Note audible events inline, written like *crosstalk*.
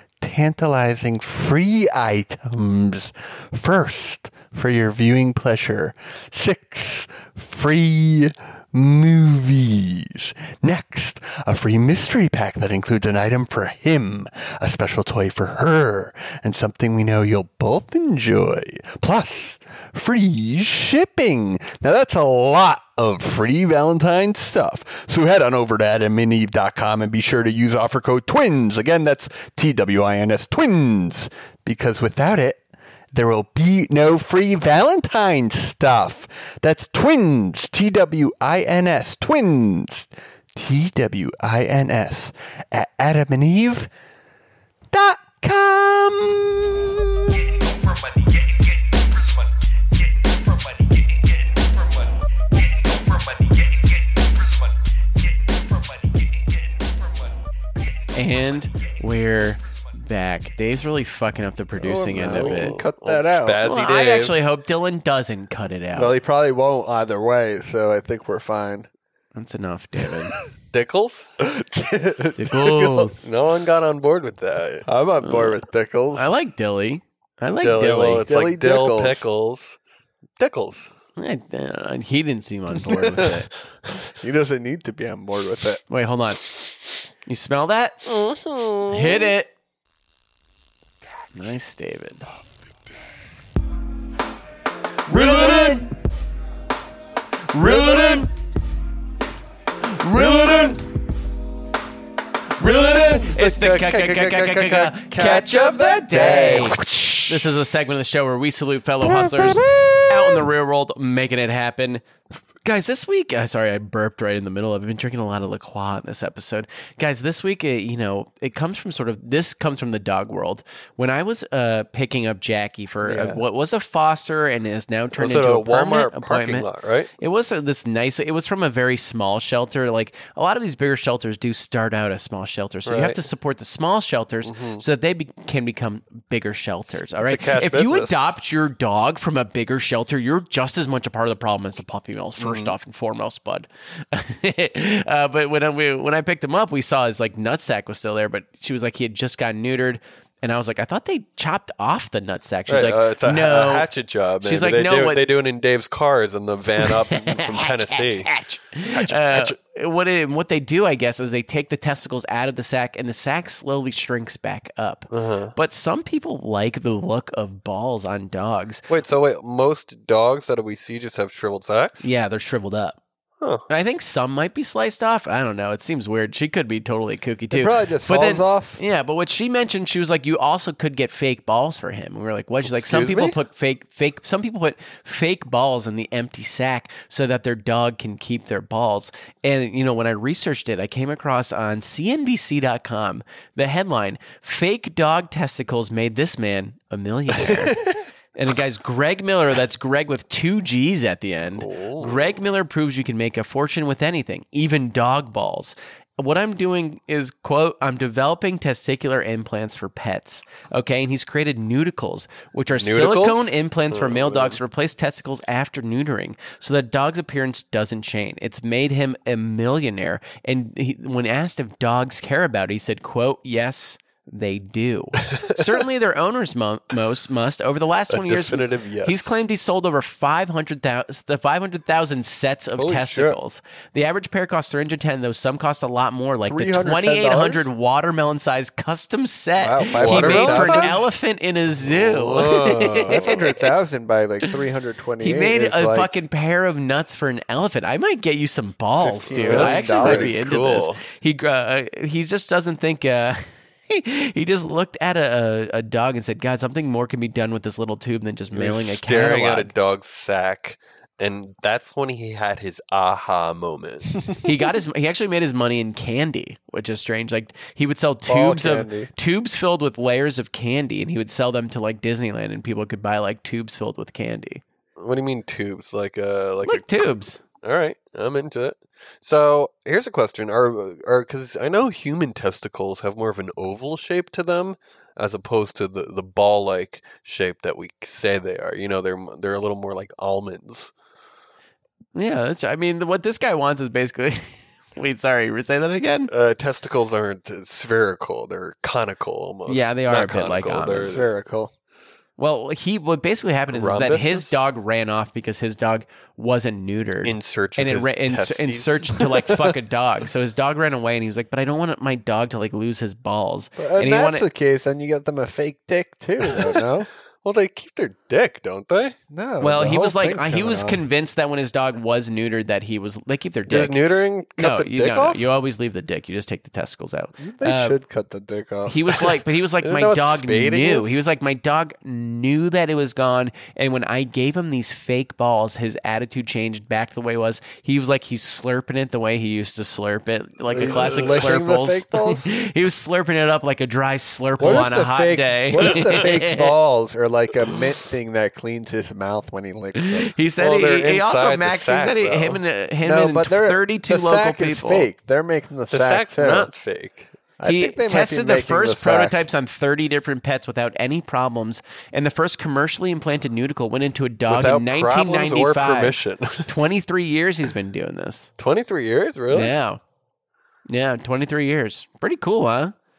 tantalizing free items. First, for your viewing pleasure, six free movies. Next, a free mystery pack that includes an item for him, a special toy for her, and something we know you'll both enjoy. Plus, free shipping. Now that's a lot of free Valentine's stuff. So head on over to adamandeve.com and be sure to use offer code TWINS. Again, that's T W I N S TWINS. Because without it, there will be no free Valentine's stuff. That's twins, T W I N S, twins, T W I N S, at adamandeve.com. And we're back. Dave's really fucking up the producing end of it. Cut that out. Spaz- Well, He I did. actually hope Dylan doesn't cut it out. he probably won't either way, so I think we're fine. That's enough, David. *laughs* Dickles? Dickles. No one got on board with that. I'm on board with Dickles. I like Dilly. I like Dilly. Well, Dilly. it's Dilly like Dill Dickles. Pickles. Dickles. Eh, eh, He didn't seem on board with *laughs* it. He doesn't need to be on board with it. Wait, hold on. You smell that? Hit it. Nice, David. Reel it in. Reel it in. Reel it in. Reel it in. It's the ca- ca- ca- ca- ca- ca- catch of the day. This is a segment of the show where we salute fellow hustlers out in the real world making it happen. Guys, this week, uh, sorry, I burped right in the middle. I've been drinking a lot of La Croix in this episode. Guys, this week, uh, you know, it comes from sort of this comes from the dog world. When I was uh, picking up Jackie for uh, what was a foster and is now turned Was it into a permanent Walmart parking appointment- lot, right? it was uh, this nice. It was from a very small shelter. Like a lot of these bigger shelters do start out as small shelters, so you have Right. Mm-hmm. to support the small shelters so that they be- can become bigger shelters. All right. cash if you business. adopt your dog from a bigger shelter, you're just as much a part of the problem as the puppy mills. 1st Mm-hmm. off and foremost, bud. *laughs* uh, but when I, we, when I picked him up, we saw his like nutsack was still there, but she was like he had just gotten neutered. And I was like, I thought they chopped off the nutsack. She's Right, like, uh, it's a, no. a hatchet job. She's like, man. they no, do, what- they doing in Dave's cars in the *laughs* van up from Tennessee. Uh, what it, what they do, I guess, is they take the testicles out of the sack, and the sack slowly shrinks back up. But some people like the look of balls on dogs. Wait, so wait, most dogs that we see just have shriveled sacks? Yeah, they're shriveled up. Huh. I think some might be sliced off. I don't know. It seems weird. She could be totally kooky too. probably just falls off. Yeah, but what she mentioned, she was like, you also could get fake balls for him. And we were like, what? She's like, some Excuse people me? put fake fake. Some people put fake balls in the empty sack so that their dog can keep their balls. And you know, when I researched it, I came across on CNBC.com the headline: "Fake dog testicles made this man a millionaire." And the guy's Greg Miller. That's Greg with two G's at the end. Greg Miller proves you can make a fortune with anything, even dog balls. What I'm doing is, quote, I'm developing testicular implants for pets. Okay. And he's created nudicles, which are Nudicles? silicone implants for male Oh. dogs to replace testicles after neutering so that dog's appearance doesn't change. It's made him a millionaire. And he, when asked if dogs care about it, he said, quote, yes. They do. *laughs* Certainly, their owners mo- most must. Over the last twenty years, definitive yes. he's claimed he sold over five hundred thousand the five hundred thousand sets of Holy shit. testicles. The average pair costs three hundred ten, though some cost a lot more, like the $310? twenty eight hundred watermelon sized custom set Wow, he made for an $500,000? elephant in a *laughs* zoo. Whoa. Five Uh, hundred thousand by like three hundred twenty. he made a fucking pair of nuts for an elephant. I might get you some balls, dude. million I actually might be dollars. into Cool. this. He uh, he just doesn't think. Uh, *laughs* He just looked at a, a, a dog and said, "God, something more can be done with this little tube than just mailing a staring catalog." at a dog's sack, and that's when he had his aha *laughs* moment. *laughs* he got his he actually made his money in candy which is strange like he would sell Ball tubes of candy. tubes filled with layers of candy and he would sell them to like disneyland and people could buy like tubes filled with candy what do you mean tubes? Like uh, like, like a- tubes All right, I'm into it. So here's a question: Are are because I know human testicles have more of an oval shape to them as opposed to the, the ball like shape that we say they are. You know, they're they're a little more like almonds. yeah that's, i mean what this guy wants is basically *laughs* wait sorry say that again Uh, testicles aren't spherical; they're conical almost. Yeah, they are Not a bit like conical, almonds. they're- spherical. well he what basically happened is, is that his Rhombuses? dog ran off because his dog wasn't neutered in search of and it his ran, in, in testes. search to like fuck *laughs* a dog so his dog ran away and he was like but i don't want my dog to like lose his balls uh, But and if he that's wanted the case, then you get them a fake dick too. though, *laughs* no, Well, they keep their dick, don't they? no. Well, the he whole was like thing's uh, he coming was off. convinced that when his dog was neutered, that he was they keep their Does dick. neutering cut no, the you, dick no, no, off? you always leave the dick. You just take the testicles out. They Uh, should cut the dick off. He was like, but he was like, Isn't my that what dog knew. spading is? He was like, my dog knew that it was gone. And when I gave him these fake balls, his attitude changed back to the way it was. He was like, he's slurping it the way he used to slurp it, like a He's classic licking the slurples. fake *laughs* balls? he was slurping it up like a dry slurple What if on the a hot fake, day. What if *laughs* the fake balls are like a mint thing that cleans his mouth when he licks them? He said Well, he, they're he also inside the Max. sack, he said he, though. him and uh, him no, and but they're, 32 the local sack people. Is fake. They're making the, the sack sack's too. not fake. I he think they might be tested the making first sack. prototypes on 30 different pets without any problems, and the first commercially implanted nudicle went into a dog Without in problems 1995. or *laughs* permission. *laughs* 23 years he's been doing this. 23 years, really? Yeah. Yeah, 23 years. Pretty cool, huh?